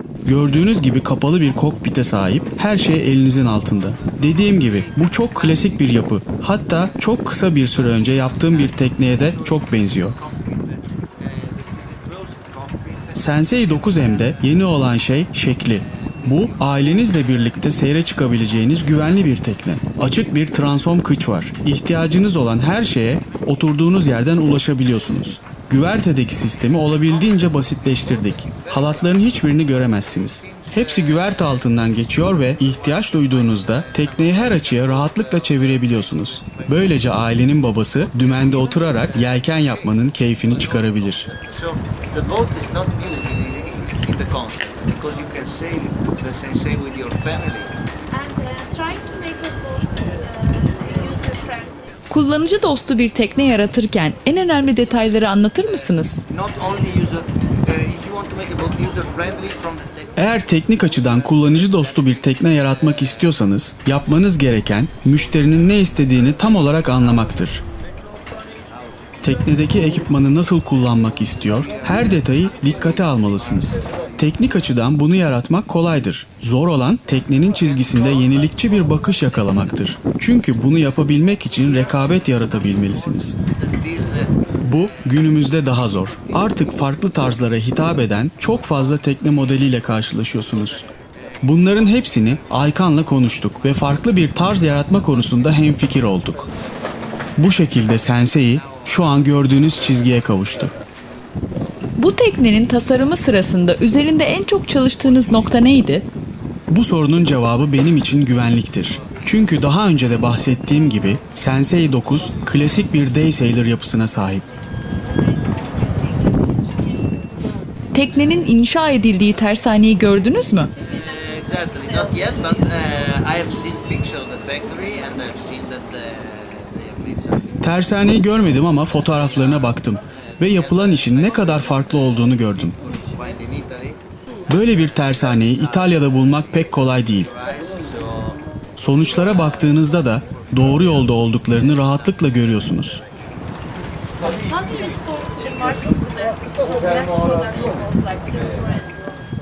Gördüğünüz gibi kapalı bir kokpite sahip, her şey elinizin altında. Dediğim gibi bu çok klasik bir yapı. Hatta çok kısa bir süre önce yaptığım bir tekneye de çok benziyor. Sensei 9M'de yeni olan şey şekli. Bu ailenizle birlikte seyre çıkabileceğiniz güvenli bir tekne. Açık bir transom kıç var. İhtiyacınız olan her şeye oturduğunuz yerden ulaşabiliyorsunuz. Güvertedeki sistemi olabildiğince basitleştirdik. Halatların hiçbirini göremezsiniz. Hepsi güverte altından geçiyor ve ihtiyaç duyduğunuzda tekneyi her açıya rahatlıkla çevirebiliyorsunuz. Böylece ailenin babası dümende oturarak yelken yapmanın keyfini çıkarabilir. So the boat is not new in, in the concept because you can sail the sensei with your family. and uh, trying to make a boat user friendly. Kullanıcı dostu bir tekne yaratırken en önemli detayları anlatır mısınız? Not only user, Eğer teknik açıdan kullanıcı dostu bir tekne yaratmak istiyorsanız yapmanız gereken müşterinin ne istediğini tam olarak anlamaktır. Teknedeki ekipmanı nasıl kullanmak istiyor, her detayı dikkate almalısınız. Teknik açıdan bunu yaratmak kolaydır. Zor olan teknenin çizgisinde yenilikçi bir bakış yakalamaktır. Çünkü bunu yapabilmek için rekabet yaratabilmelisiniz. Bu günümüzde daha zor. Artık farklı tarzlara hitap eden çok fazla tekne modeliyle karşılaşıyorsunuz. Bunların hepsini Aykan'la konuştuk ve farklı bir tarz yaratma konusunda hemfikir olduk. Bu şekilde Sensei şu an gördüğünüz çizgiye kavuştu. Bu teknenin tasarımı sırasında üzerinde en çok çalıştığınız nokta neydi? Bu sorunun cevabı benim için güvenliktir. Çünkü daha önce de bahsettiğim gibi Sensei 9 klasik bir day sailor yapısına sahip. Teknenin inşa edildiği tersaneyi gördünüz mü? exactly not yet, but uh, I have seen picture of the factory and I've seen that uh, they have made something. Tersaneyi görmedim ama fotoğraflarına baktım ve yapılan işin ne kadar farklı olduğunu gördüm. Böyle bir tersaneyi İtalya'da bulmak pek kolay değil. Sonuçlara baktığınızda da doğru yolda olduklarını rahatlıkla görüyorsunuz.